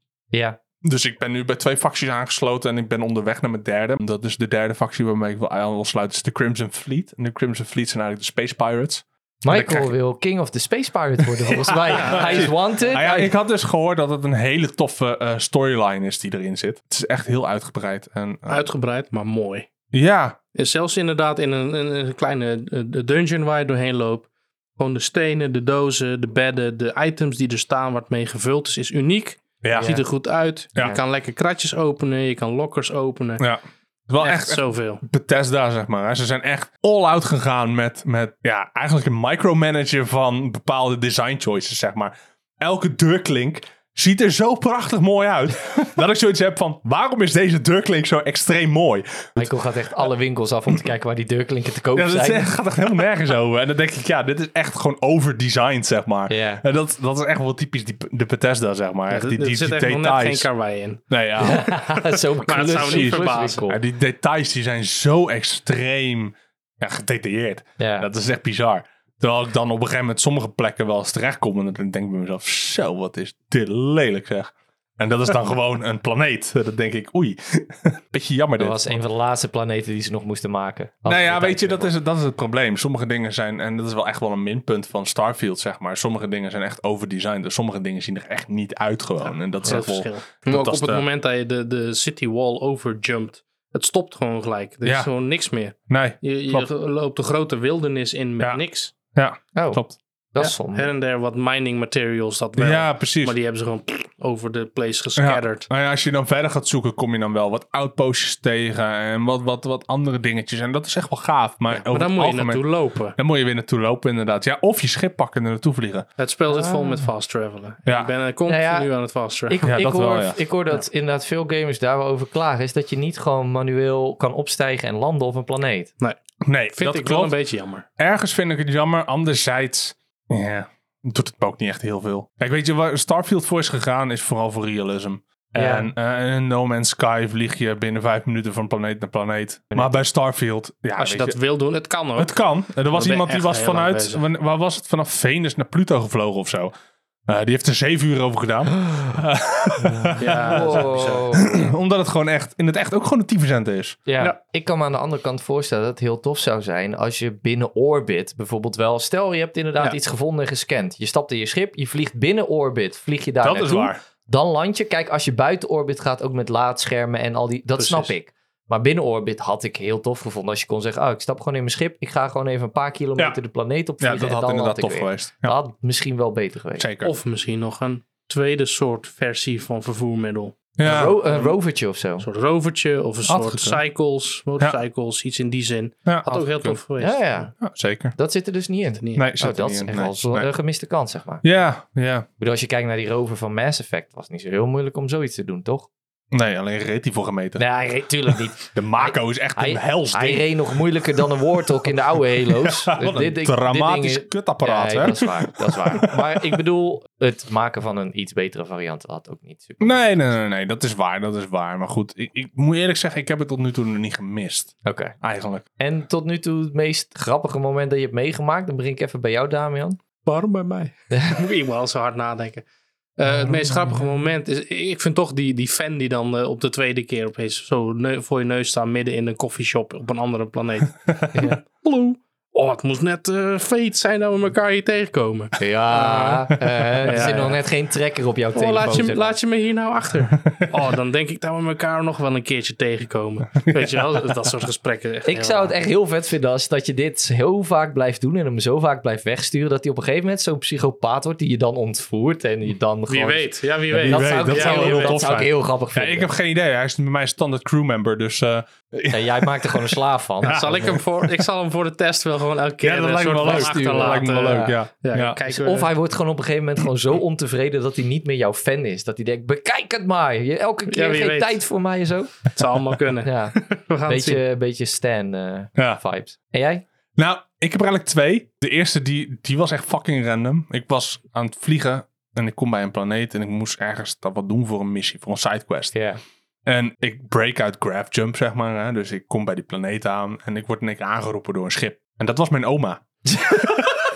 Ja. Dus ik ben nu bij twee facties aangesloten en ik ben onderweg naar mijn derde. Dat is de derde factie waarmee ik wil aan wil sluiten. is de Crimson Fleet. En de Crimson Fleet zijn eigenlijk de Space Pirates. krijg Michael je- wil King of the Space Pirate worden, volgens mij. Hij is wanted. Nou ja, Hij- ik had dus gehoord dat het een hele toffe eh, storyline is die erin zit. Het is echt heel uitgebreid. En, eh, Uitgebreid, maar mooi. ja, En zelfs inderdaad in een, in een kleine eh, de dungeon waar je doorheen loopt. Gewoon de stenen, de dozen, de bedden, de items die er staan, wat mee gevuld is, is uniek. ja. Ziet er goed uit. Ja. Je kan lekker kratjes openen, je kan lockers openen. Ja. Wel Echt, echt, zoveel. Bethesda, zeg maar. hè. Ze zijn echt all-out gegaan met, met ja, eigenlijk een micromanager van bepaalde design choices, zeg maar. Elke deurklink ziet er zo prachtig mooi uit, dat ik zoiets heb van, waarom is deze deurklink zo extreem mooi? Michael gaat echt alle winkels af om te kijken waar die deurklinken te koop Ja, dat is zijn. echt- gaat echt helemaal nergens over. En dan denk ik, ja, dit is echt gewoon overdesigned, zeg maar. Ja. En dat, dat is echt wel typisch die, de Bethesda, zeg maar. Echt, Er- die, er die, zit die echt nog net geen details. karwei in. Nee, ja. Zo zou me klus- niet verbazen. Ja, kluswinkel. die details die zijn zo extreem ja, gedetailleerd. Ja. Dat is echt bizar. Terwijl ik dan op een gegeven moment sommige plekken wel eens terechtkom. En dan denk ik bij mezelf, zo, wat is dit lelijk zeg. En dat is dan gewoon een planeet. Dat denk ik, oei, beetje jammer dit. Dat was een van de laatste planeten die ze nog moesten maken. Nou ja, weet je, dat is, het, dat is het probleem. Sommige dingen zijn, en dat is wel echt wel een minpunt van Starfield, zeg maar. Sommige dingen zijn echt overdesigned. En sommige dingen zien er echt niet uit gewoon. en dat is Groot echt wel... verschil. Maar ook dat op is het de- moment dat je de, de city wall overjumpt, het stopt gewoon gelijk. Er Ja. is gewoon niks meer. Nee, Je, je Klopt. loopt de grote wildernis in met Ja. niks. ja, Oh, klopt. dat is Ja. zonde. Her en der wat mining materials, dat wel. Ja, precies. Maar die hebben ze gewoon over de place Ja. gescatterd. Nou ja, als je dan verder gaat zoeken, kom je dan wel wat outpostjes tegen en wat, wat, wat andere dingetjes. En dat is echt wel gaaf. Maar, Maar over het dan moet je algemeen, naartoe lopen. dan moet je weer naartoe lopen, inderdaad. Ja, of je schip pakken en er naartoe vliegen. Het spel zit vol met fast travelen. En Ja. Ik ben eh, continu Ah. Nou ja, aan het fast Ik, travelen. Ja, ik, dat hoor, wel, ja. ik hoor dat inderdaad veel gamers daar wel over klagen. Is dat je niet gewoon manueel kan opstijgen en landen op een planeet. Nee, dat Vind ik wel een klopt. beetje jammer. Ergens vind ik het jammer. Anderzijds, ja, doet het me ook niet echt heel veel. Kijk, weet je waar Starfield voor is gegaan, is vooral voor realism. Ja. En eh, in No Man's Sky vlieg je binnen vijf minuten van planeet naar planeet. Maar bij Starfield, ja, Als je weet dat wil doen, het kan ook. Het kan. Er was ben iemand die echt was heel lang vanuit, bezig. wan- waar was het? Vanaf Venus naar Pluto gevlogen of zo. Eh, die heeft er zeven uur over gedaan. Ja, dat is ook bizar. Omdat het gewoon echt, in het echt ook gewoon een tyfuscent is. Ja. Ja. ik kan me aan de andere kant voorstellen dat het heel tof zou zijn als je binnen orbit bijvoorbeeld wel... Stel, je hebt inderdaad Ja. iets gevonden en gescand. Je stapt in je schip, je vliegt binnen orbit, vlieg je daar dat is naartoe. waar. Dan land je. Kijk, als je buiten orbit gaat, ook met laadschermen en al die... Dat Precies. snap ik. Maar binnen orbit had ik heel tof gevonden als je kon zeggen... Oh, ik stap gewoon in mijn schip, ik ga gewoon even een paar kilometer Ja. de planeet op Ja, vliegen dat en had dan inderdaad land ik tof weer. geweest. Ja, Dat had misschien wel beter geweest. zeker. Of misschien nog een tweede soort versie van vervoermiddel. Een, Ja. ro- een rovertje of zo. Een soort rovertje of een Had soort gekund. cycles, motorcycles, iets in die zin. Ja, Had ook heel gekund. tof geweest. Ja, ja. Ja, zeker. Dat zit er dus niet in. Niet. Nee, zit Oh, er dat niet is in. echt Nee, wel zo'n nee. eh, gemiste kans, zeg maar. Ja, ja. Ik bedoel, als je kijkt naar die rover van Mass Effect, was het niet zo heel moeilijk om zoiets te doen, toch? Nee, alleen reed hij voor gemeten. Nee, hij reed- tuurlijk niet. De Mako is echt Hij, een hels hij ding. reed nog moeilijker dan een Warthog in de oude Halo's. Ja, wat een dramatisch ding is- kutapparaat, Nee, hè? dat is waar, dat is waar. Maar ik bedoel, het maken van een iets betere variant had ook niet super. Nee, nee, nee, nee, dat is waar, dat is waar. Maar goed, ik, ik moet eerlijk zeggen, ik heb het tot nu toe nog niet gemist, Oké. eigenlijk. En tot nu toe het meest grappige moment dat je hebt meegemaakt, dan begin ik even bij jou, Damian. Waarom bij mij? Moet ik wel zo hard nadenken. Eh, het meest grappige moment is, ik vind toch die, die fan die dan eh, op de tweede keer opeens zo neu- voor je neus staat midden in een coffeeshop op een andere planeet. Ja. Hallo. Oh, het moest net eh fate zijn dat we elkaar hier tegenkomen. Ah. Ja, Eh, er Ja, zit ja. nog net geen trekker op jouw Oh, telefoon. laat je, zeg maar. laat je me hier nou achter. Oh, dan denk ik dat we elkaar nog wel een keertje tegenkomen. Weet je wel, dat dat soort gesprekken. echt Ik heel zou het raar. echt heel vet vinden als dat je dit heel vaak blijft doen en hem zo vaak blijft wegsturen dat hij op een gegeven moment zo'n psychopaat wordt die je dan ontvoert en je dan Wie gewoon... weet, ja, wie Dat, weet. Wie weet, zou, ik- dat ja, zou heel dat tof zou ik zijn. heel grappig Ja, vinden. ik heb geen idee. Hij is bij mij standaard crewmember, dus... eh, Ja, jij maakt er gewoon een slaaf van. Dat Zal ik, hem voor, ik zal hem voor de test wel gewoon elke keer ja, dat een lijkt me soort wel van leuk. Dat achterlaten. lijkt me eh, wel leuk, ja. Ja, Ja. kijken we- Of hij wordt gewoon op een gegeven moment gewoon zo ontevreden dat hij niet meer jouw fan is. Dat hij denkt, bekijk het maar. Je, elke keer Ja, wie geen weet. tijd voor mij en zo. Het zou allemaal kunnen. Ja, We gaan het zien. beetje, beetje Stan eh, Ja. vibes. En jij? Nou, ik heb er eigenlijk twee. De eerste, die, die was echt fucking random. Ik was aan het vliegen en ik kom bij een planeet en ik moest ergens dat wat doen voor een missie, voor een sidequest. Ja. En ik break out grab jump, zeg maar. Hè? Dus ik kom bij die planeet aan en ik word in één keer aangeroepen door een schip. En dat was mijn oma.